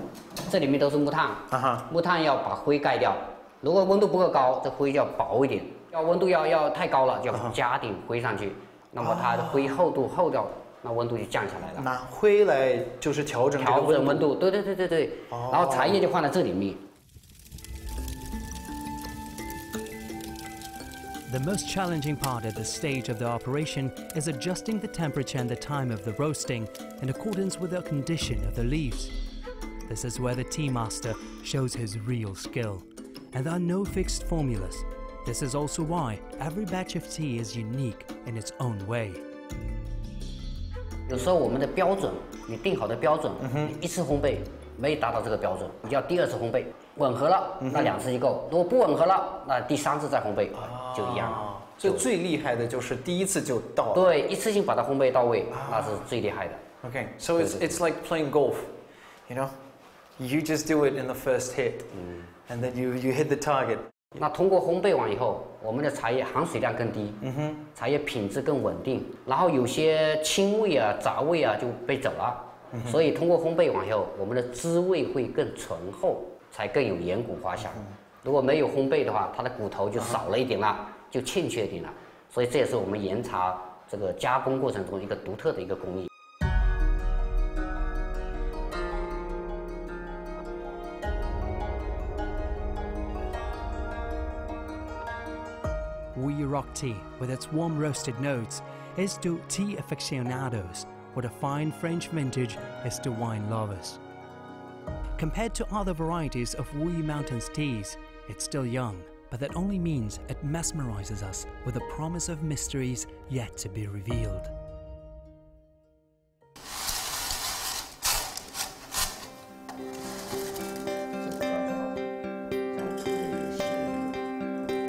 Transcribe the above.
这里面都是木炭。啊哈木炭要把灰盖掉，如果温度不够高，这灰就要薄一点；要温度要要太高了，就要加点灰上去，那么它的灰厚度厚掉，那温度就降下来了。拿灰来就是调整调整温温度。度，对对对对对，然后茶叶就放在这里面。The most challenging part at this stage of the operation is adjusting the temperature and the time of the roasting in accordance with the condition of the leaves. This is where the tea master shows his real skill. And there are no fixed formulas. This is also why every batch of tea is unique in its own way. 有时候我们的标准，你定好的标准，你一次烘焙没达到这个标准，你要第二次烘焙，吻合了，那两次就够；如果不吻合了，那第三次再烘焙就一样了。所以最厉害的就是第一次就到。对，一次性把它烘焙到位，那是最厉害的。Okay, so it's it's like playing golf, you know. You just do it in the first hit, and then you you hit the target. 那通过烘焙完以后，我们的茶叶含水量更低，嗯哼，茶叶品质更稳定，然后有些青味啊、杂味啊就被走了，所以通过烘焙完以后，我们的滋味会更醇厚，才更有岩骨花香。如果没有烘焙的话，它的骨头就少了一点了，就欠缺一点了，所以这也是我们岩茶这个加工过程中一个独特的一个工艺。Wuyi rock tea, with its warm roasted notes, is to tea aficionados what a fine French vintage is to wine lovers. Compared to other varieties of Wuyi Mountains teas, it's still young, but that only means it mesmerizes us with the promise of mysteries yet to be revealed.